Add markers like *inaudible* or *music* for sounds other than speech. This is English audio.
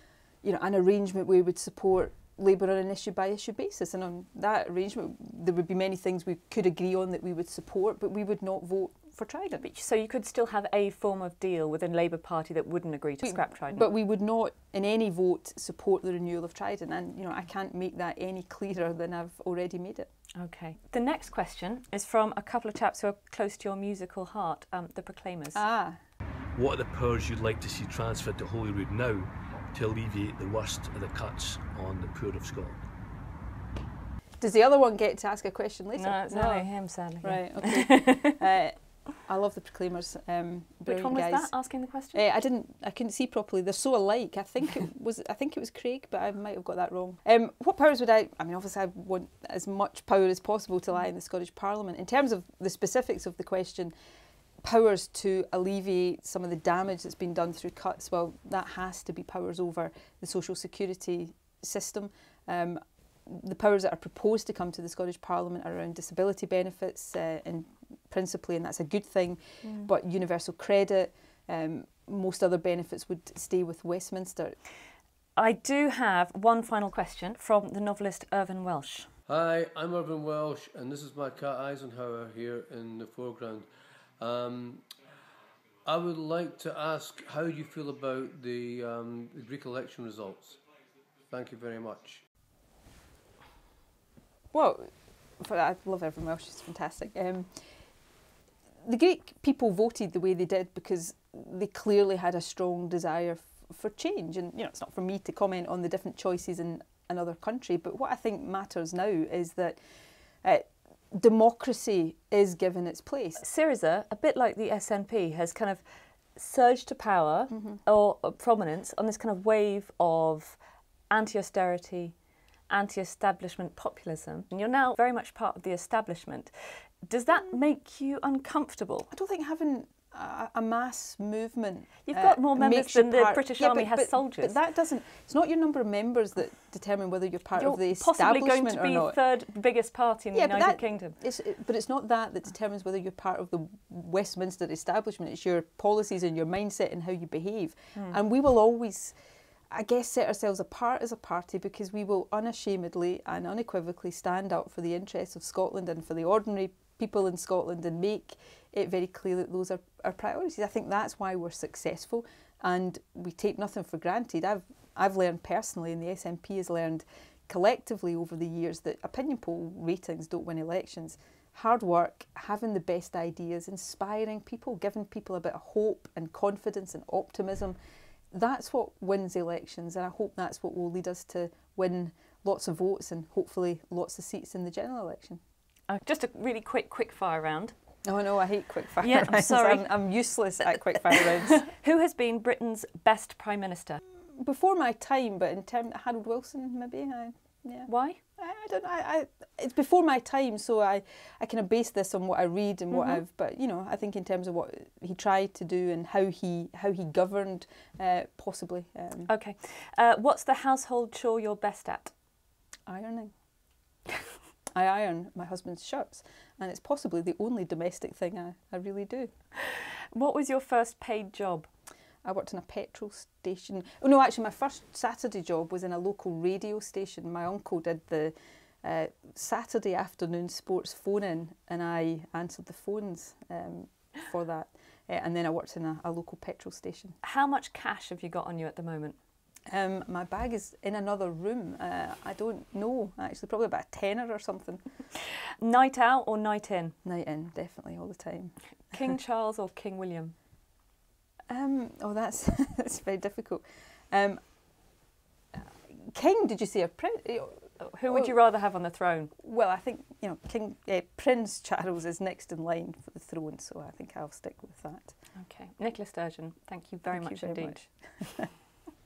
you know, an arrangement where we would support Labour on an issue by issue basis, and on that arrangement, there would be many things we could agree on that we would support, but we would not vote for Trident. But- So you could still have a form of deal with a Labour Party that wouldn't agree to We- scrap Trident. But we would not, in any vote, support the renewal of Trident, and you know, I can't make that any clearer than I've already made it. Okay. The next question is from a couple of chaps who are close to your musical heart, um, the Proclaimers. Ah, What are the powers you'd like to see transferred to Holyrood now to alleviate the worst of the cuts on the poor of Scotland? does the other one get to ask a question later? no, it's only him, sadly. Right. Okay. *laughs* uh, I love the Proclaimers. Um, Which brilliant one was guys. that? Asking the question. Uh, I didn't. I couldn't see properly. They're so alike. I think it was. I think it was Craig, but I might have got that wrong. Um, what powers would I? I mean, obviously, I want as much power as possible to lie in the Scottish Parliament. In terms of the specifics of the question, powers to alleviate some of the damage that's been done through cuts. Well, that has to be powers over the social security system. Um, the powers that are proposed to come to the Scottish Parliament are around disability benefits, uh, and principally, and that's a good thing. But universal credit, um, most other benefits would stay with Westminster. I do have one final question from the novelist Irvine Welsh. Hi, I'm Irvine Welsh, and this is my cat Eisenhower here in the foreground. Um, I would like to ask how you feel about the, um, the Greek election results. Thank you very much. Well, I love Irvine Welsh. she's fantastic. Um, the Greek people voted the way they did because they clearly had a strong desire for change. And, you know, it's not for me to comment on the different choices in another country, but what I think matters now is that uh, democracy is given its place. Syriza, a bit like the SNP, has kind of surged to power or uh, prominence on this kind of wave of anti-austerity, anti-establishment populism. And you're now very much part of the establishment. Does that make you uncomfortable? I don't think having a, a mass movement. You've got more members than the part- British Yeah, Army but- has but- soldiers. But that doesn't. It's not your number of members that determine whether you're part You're of the possibly going to be not. third biggest party in the Yeah, but United that- Kingdom. It's, it- but it's not that that determines whether you're part of the Westminster establishment. It's your policies and your mindset and how you behave. Hmm. And we will always, I guess, set ourselves apart as a party because we will unashamedly and unequivocally stand up for the interests of Scotland and for the ordinary people in Scotland and make it very clear that those are our priorities. I think that's why we're successful and we take nothing for granted. I've I've learned personally and the SNP has learned collectively over the years that opinion poll ratings don't win elections. Hard work, having the best ideas, inspiring people, giving people a bit of hope and confidence and optimism, that's what wins elections. And I hope that's what will lead us to win lots of votes and hopefully lots of seats in the general election. Uh, just a really quick quick fire round. Oh no, I hate quick fire Yeah, I'm rounds. sorry. I'm, I'm useless at quick fire rounds. *laughs* Who has been Britain's best Prime Minister? Before my time, but in terms Harold Wilson, maybe. I, yeah. Why? I, I don't. I, I. It's before my time, so I. I kind of base this on what I read and what Mhm. I've. But you know, I think in terms of what he tried to do and how he how he governed, uh, possibly um, Okay. Uh, what's the household chore you're best at? ironing. I iron my husband's shirts, and it's possibly the only domestic thing I, I really do. What was your first paid job? I worked in a petrol station. Oh no, actually, my first Saturday job was in a local radio station. My uncle did the uh, Saturday afternoon sports phone in, and I answered the phones um, for that. Uh, and then I worked in a, a local petrol station. How much cash have you got on you at the moment? Um, my bag is in another room. Uh, I don't know, actually, probably about a tenner or something. *laughs* Night out or night in? Night in, definitely, all the time. *laughs* King *laughs* Charles or King William? Um, oh, that's that's very difficult. Um, King, did you say a prince? Who would you rather have on the throne? Well, I think you know King uh, Prince Charles is next in line for the throne, so I think I'll stick with that. Okay. Nicola Sturgeon, thank you very Thank much you very indeed. much.